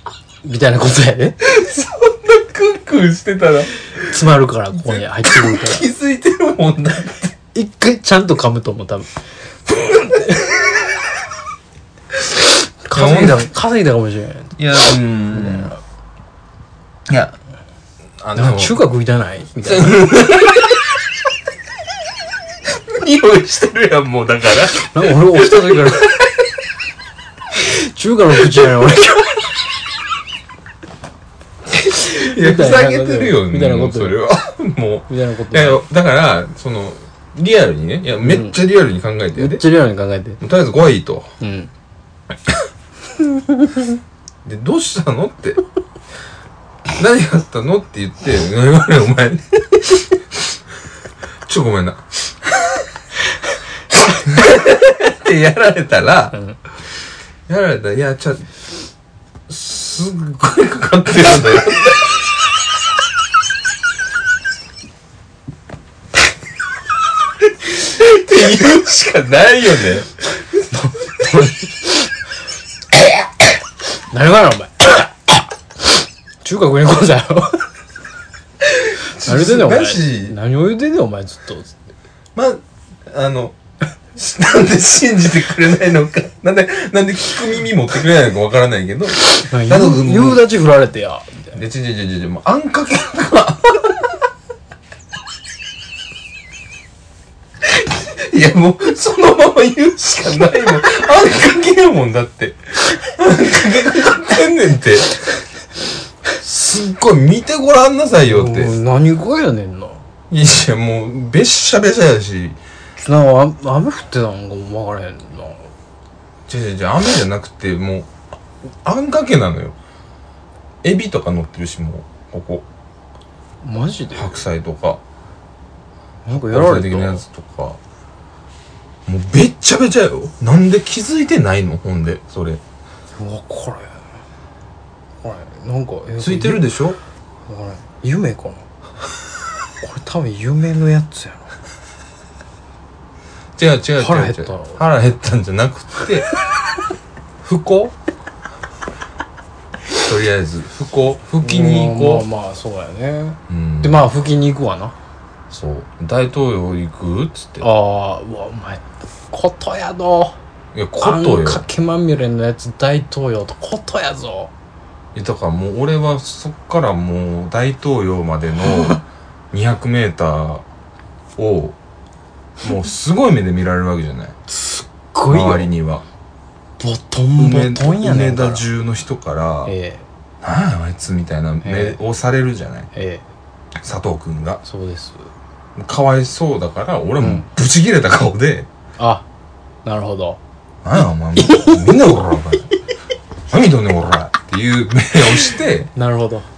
みたいなことやで。クンクンしてたら詰まるから、ここに入ってくるから。気づいてるもんだって一回ちゃんと噛むと思う、多 分。稼いだ、稼いだかもしれない。いやうんいやあなんか中華食いたないみたいな。匂いしてるやんもうだから なんか俺押した時から、中華の口やねん、 俺今日。いやみふたいなざけてるよねみたいなこもうとそれはもうみたいなこといやだからそのリアルにねいやめっちゃリアルに考えてめやっで、ちゃリアルに考えて。とりあえず怖いとうん。で、どうしたのって。何があったのって言って、何があるお前。ちょ、ごめんな。ってやられたら、やられたら、いや、ちゃ、すっごいかかってるんだよ。って言うしかないよね。何がやろ、お前。中華食いに来んだよ。何言うてんねん、おだし前。何を言うてんねん、お前、ずっと。まあ、あの、 しなんで信じてくれないのか、なんで、なんで聞く耳持ってくれないのかわからないけど、なんだかと夕もう夕立ち振られてや。みたいなで、ちょちょちょちょちょ、もうあんか けが、いやもう、そのまま言うしかないもん。あんかけやもんだって。あんかけかかってんねんて。すっごい見てごらんなさいよって。もう何がやねんな。いや、もう、べっしゃべしゃやし。なんかあ雨降ってたのかもわからへんな。違う違う違う雨じゃなくてもうあんかけなのよエビとか乗ってるしもうここマジで白菜とかなんかやられ的てなやつとかもうべっちゃべちゃよなんで気づいてないのほんでそれうわこれこれなんかえついてるでしょこれ夢かなこれ多分夢のやつやな違う違う違う違う腹減ったの腹減ったんじゃなくて 不幸とりあえず不幸拭きに行こう、まあまあまあそうやね、うんでまあ拭きに行くわなそう大統領行くっつってああうわお前ことやぞいやことあんよかけまみれのやつ大統領とことやぞいやだからもう俺はそっからもう大東洋まで の 200m をもうすごい目で見られるわけじゃないごいよ周りにはボトンボ梅トンやね梅んから田中の人からえ「なんやあいつ」みたいな目えをされるじゃないえええ佐藤君がそうですかわいそうだから俺うもんブチ切れた顔であ「なるほど何やお前、みんなおら、お前。何見とんねん、おら。っていう目をして、なるほど